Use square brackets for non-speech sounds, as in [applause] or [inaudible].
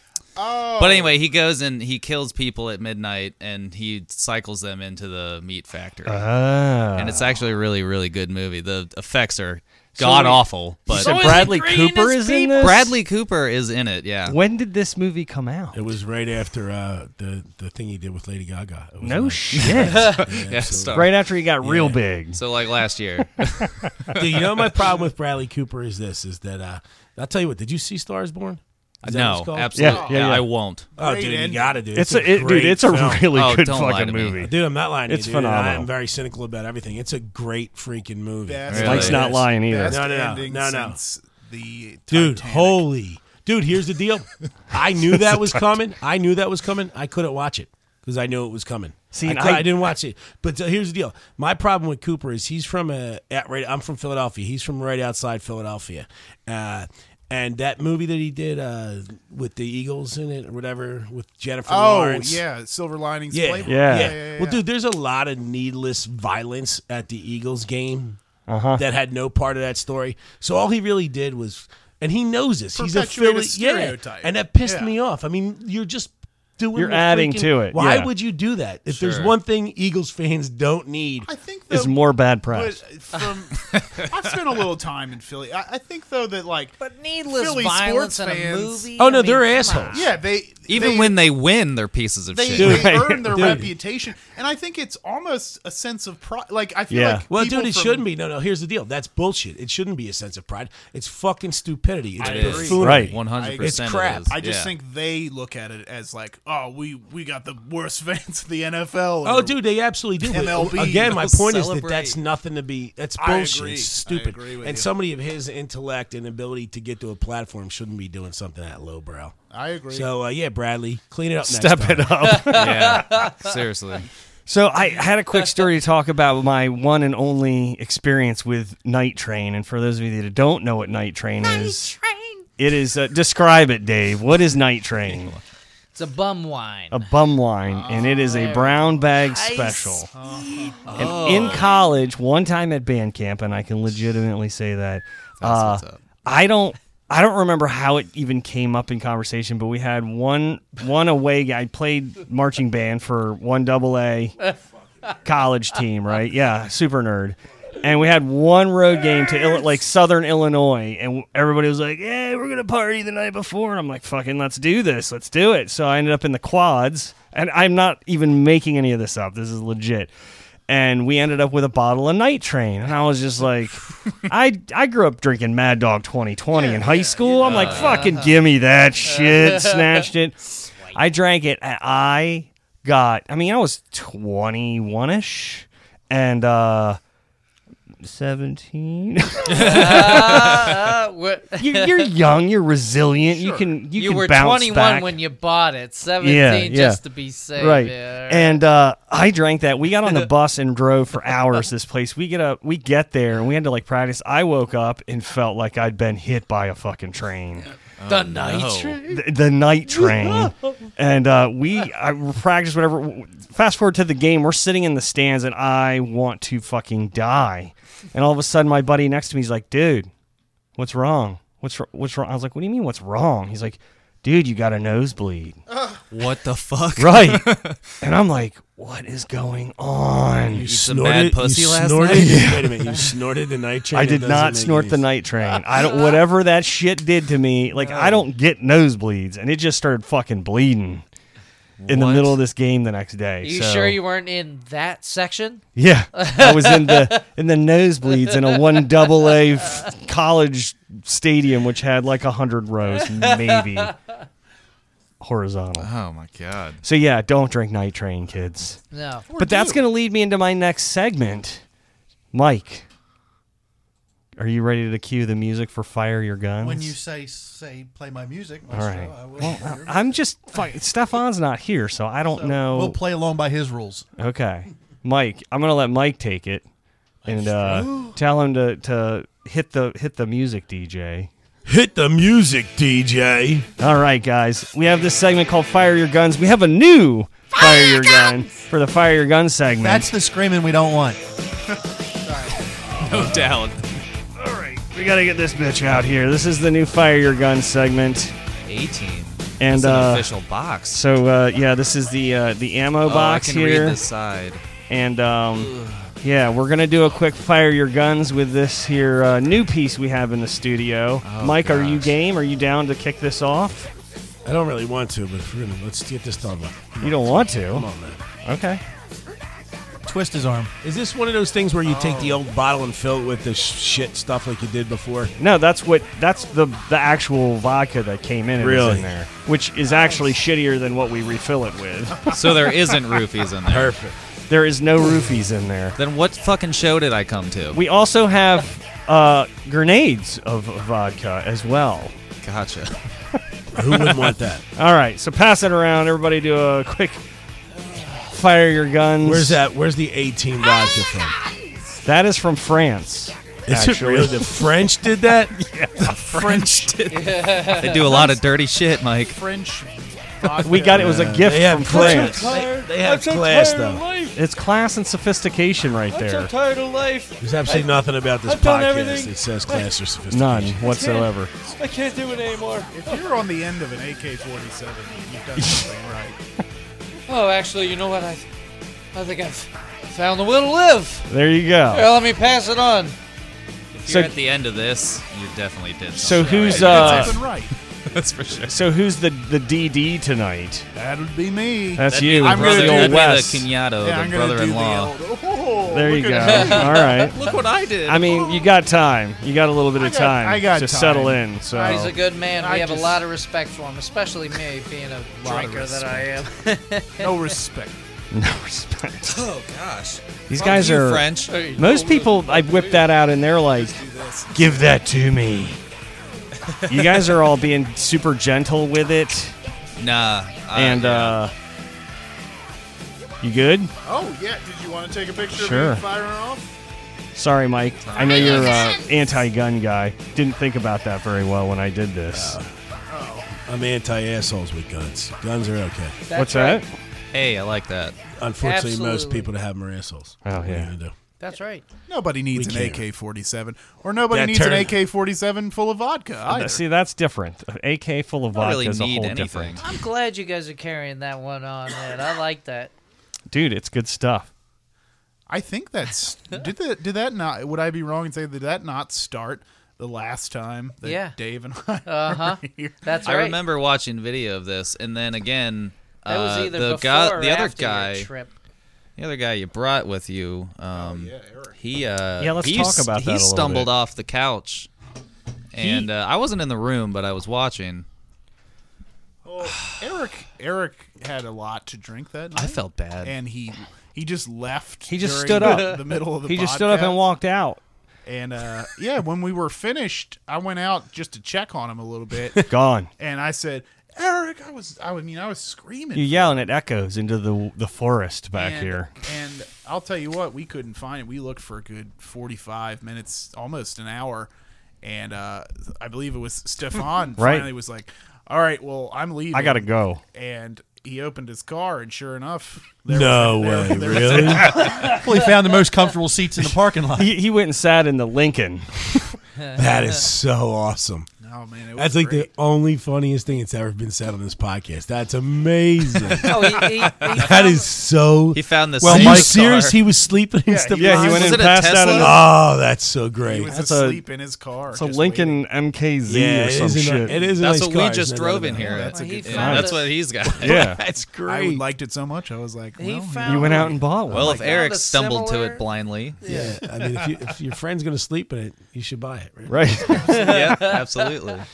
Oh, But anyway, he goes and he kills people at midnight and he cycles them into the meat factory. Ah. and it's actually a really, really good movie. The effects are god awful, but so is the Bradley greenest Cooper is in people. this. Bradley Cooper is in it. Yeah. when did this movie come out? It was right after uh, the the thing he did with Lady Gaga. It was No [laughs] like- shit. [laughs] Yeah, Yeah, so- [laughs] so, right after he got real big. so like [laughs] last year. Dude, you know my problem with Bradley Cooper is this: is that uh, I'll tell you what. Did you see Stars Born? Is that what no, it's called? absolutely. Yeah, Yeah, yeah, yeah. I won't. Oh, Great dude, you ending. gotta do. it. It's, a, it, great dude. It's a film. really Oh, good don't lie fucking to me. movie. Dude, I'm not lying. To It's you, phenomenal. I'm very cynical about everything. It's a great freaking movie. Best Really? Mike's not lying either. Best No, no, no, ending no, no. since the Dude, Titanic. holy. Dude, here's the deal. I knew that was coming. I knew that was coming. I couldn't watch it because I knew it was coming. See, I, and cou- I- I didn't watch it. But uh, here's the deal. My problem with Cooper is he's from a. At, right, I'm from Philadelphia. He's from right outside Philadelphia. Uh, and that movie that he did uh, with the Eagles in it or whatever with Jennifer Oh Lawrence. yeah, Silver Linings Yeah. Playbook. yeah, Yeah. yeah, yeah. Well, dude, there's a lot of needless violence at the Eagles game Uh-huh. that had no part of that story. So all he really did was, and he knows this. He's a Perpetuate a Philly, stereotype. yeah, and that pissed Yeah. me off. I mean, you're just doing. You're the adding freaking- to it, Why yeah. would you do that? If there's Sure. one thing Eagles fans don't need, I think It's though- more bad But press. from [laughs] I've spent a little time in Philly. I, I think though that like, But needless Philly violence sports in a fans- movie. Oh, I no, mean, they're come assholes. on. yeah, they Even they, when they win, they're pieces of they, shit. they Dude. earn their Dude. reputation, and I think it's almost a sense of pride. Like I feel Yeah. like Well, people dude, it from- shouldn't be. No, no. Here's the deal. That's bullshit. It shouldn't be a sense of pride. It's fucking stupidity. It's I agree. buffoonery. Right. One hundred percent. It's crap. I just think they look at it as like, oh, we we got the worst [laughs] fans in the NFL. Oh, or- dude, they absolutely do. But MLB. Again, my They'll point is that celebrate. that's nothing to be. That's I bullshit. agree. It's I stupid. agree with and you. somebody of his intellect and ability to get to a platform shouldn't be doing something that lowbrow. I agree. So uh, yeah, Bradley, clean it up. Step next it time. up. Yeah. Seriously. So I had a quick story to talk about my one and only experience with Night Train, and for those of you that don't know what Night Train is, it is uh, describe it, Dave. What is Night Train? It's a bum wine. A bum line, and it Oh, is a brown bag special. And in college, one time at band camp, and I can legitimately say that uh, what's up. I don't. I don't remember how it even came up in conversation, but we had one one away guy I played marching band for one double A college team, right? Yeah, super nerd. And we had one road game to Ill- like Southern Illinois, and everybody was like, "Hey, we're gonna party the night before." And I'm like, "Fucking, let's do this, let's do it." So I ended up in the quads, and I'm not even making any of this up. This is legit. and we ended up with a bottle of Night Train. And I was just like, I I grew up drinking Mad Dog 2020 in high school. I'm like, fucking give me that shit. Snatched it. I drank it. and I got. I mean, I was 21 ish, and uh, [laughs] 17. Uh, wha- you, you're young. You're resilient. You can you, you can were bounce 21 back. when you bought it, 17 Yeah, yeah. just to be safe. right Yeah. and uh, i drank that we got on [laughs] the bus and drove for hours this place we get up we get there and we had to like practice i woke up and felt like i'd been hit by a fucking train the night the, the night train and uh, we i practiced whatever fast forward to the game we're sitting in the stands and i want to fucking die and all of a sudden my buddy next to me is like dude what's wrong what's wr- what's wrong i was like what do you mean what's wrong he's like dude you got a nosebleed What the fuck? Right. and I'm like, what is going on? some bad pussy you last [laughs] snorted, night? Wait a minute, you snorted the night train. I It did doesn't not make snort any the sense. night [laughs] train. I don't whatever that shit did to me, like I don't get nosebleeds and it just started fucking bleeding in the What? middle of this game the next day. You so- sure you weren't in that section? [laughs] Yeah. I was in the in the nosebleeds in a one double A f- college stadium which had like a hundred rows, [laughs] maybe. Horizontal. Oh my god. So yeah, don't drink night train, kids. No. But that's going to lead me into my next segment. Mike, are you ready to cue the music for Fire Your Guns? When you say say play my music, All right. I will Well, hear. I- I'm just. Fuck, Stefan's not here, so I don't So know. We'll play along by his rules. okay. Mike, I'm going to let Mike take it and uh, tell him to, to hit the hit the music, DJ. Hit the music, DJ. All right, guys. We have this segment called Fire Your Guns. We have a new Fire, Your Gun for the Fire Your Gun segment. That's the screaming we don't want. [laughs] No doubt. All right. We got to get this bitch out here. This is the new Fire Your Gun segment. 18. And, It's an uh, official box. So uh, yeah, this is the uh, the ammo oh, I box can here, read the side. and um, yeah, we're gonna do a quick fire your guns with this here uh, new piece we have in the studio. Mike, are you Oh, gosh. game? Are you down to kick this off? I don't really want to, but we're gonna, let's get this done. with. You don't want to. Come on, man. Okay. Twist his arm. Is this one of those things where you take the old bottle and fill it with the sh- shit stuff like you did before? No, that's what that's the the actual vodka that came in. and was Really? in there, which is actually shittier than what we refill it [laughs] with. So there isn't roofies in there. Perfect. there is no roofies in there. Then what fucking show did I come to? We also have uh, grenades of vodka as well. gotcha. [laughs] Who wouldn't want that? All right, so pass it around. Everybody do a quick fire your guns. Where's that? Where's the 18 vodka from? That is from France. Is it Actually. really the French did that? [laughs] French did. they do a lot of dirty shit, Mike. French. We got it was a gift They have from class. France. They, they have class though. It's class and sophistication right there. tired of life. There's absolutely nothing about this I've done podcast everything. that says class or sophistication. None whatsoever. I can't do it anymore. If you're on the end of an AK-47, you've done something right. Oh, actually, you know what? I, I think I've found the will to live. There you go. Here, let me pass it on. If So- you're at the end of this, you definitely did. So something who's right. uh? Something right. That's for sure. So who's the the DD tonight? That would be me. That's That'd be you. the I'm gonna brother- do that'd old be West. the Kenyatta, yeah, the I'm gonna do brother-in-law. [laughs] the old. Oh, There you look go. at that. All right. [laughs] Look what I did. I mean, you got time. You got a little bit of got- time I got to time. settle in. So He's a good man. We I have just- a lot of respect for him, especially me, being a drinker that I am. No respect. [laughs] no respect. oh gosh. These Fuck guys you, are French. Most people, I whip that out and they're like, give that to me. you guys are all being super gentle with it. Nah. I- and, uh, you good? Oh yeah. Did you want to take a picture Sure. of me firing off? Sorry, Mike. I know you're uh, anti gun guy. Didn't think about that very well when I did this. I'm anti assholes with guns. Guns are okay. That's What's right. that? hey, I like that. Unfortunately, most Absolutely. people that have them are assholes. Oh, What are you yeah. gonna do? That's right. Nobody needs We an can't. AK-47, or nobody That needs turn- an AK-47 full of vodka. Either. See, that's different. AK full of vodka I don't really is a need whole anything. different. I'm glad you guys are carrying that one on, man. I like that. Dude, it's good stuff. I think that's did that did that not would I be wrong and say did that not start the last time that Yeah. Dave and I [laughs] Uh-huh. were here? That's right. I remember watching video of this, and then again, that was uh, either the before guy, or the other after your guy, trip. The other guy you brought with you, um, he uh, Yeah, let's he talk s- about that a He little stumbled bit. off the couch, and uh, I wasn't in the room, but I was watching. Eric Eric had a lot to drink that night. I felt bad. and he he just left. He just during stood [laughs] up. the middle of the. he just stood up and podcast. walked out. And uh, yeah, when we were finished, I went out just to check on him a little bit, [laughs] Gone. and I said, "Eric, I was I mean I was screaming." You for yelling it echoes into the the forest back and, here. And I'll tell you what, we couldn't find it. We looked for a good 45 minutes, almost an hour. And uh, I believe it was [laughs] Stefan [laughs] Right. finally was like, All right, well, I'm leaving. I gotta go. And he opened his car, and sure [laughs] enough, there No was- way, there- there was- really? Well, he found the most comfortable seats in the parking lot. He, he went and sat in the Lincoln. That is so awesome. [laughs] oh, man. It was That's like great. the only funniest thing that's ever been said on this podcast. That's amazing. Oh, he, he, he [laughs] that found- is so. He found this. well, same you car. serious? He was sleeping in Stefan's. Yeah, he went Was in it and a passed out in Tesla? the Oh, that's so He great. was that's a- asleep in his car. It's a just Lincoln MKZ yeah, or it some is a- shit. it is. a That's nice what car, we it's just not drove bad. in here. that's a he good found Yeah, us- that's what he's got. [laughs] yeah. That's waiting. great. I would liked it so much. I was like, he well, found You went out and bought one. Well, if found Eric a stumbled to similar- it blindly, [laughs] yeah, I mean, if, you, if your friend's gonna sleep in it, you should buy it. [laughs] Right? right. yeah, absolutely.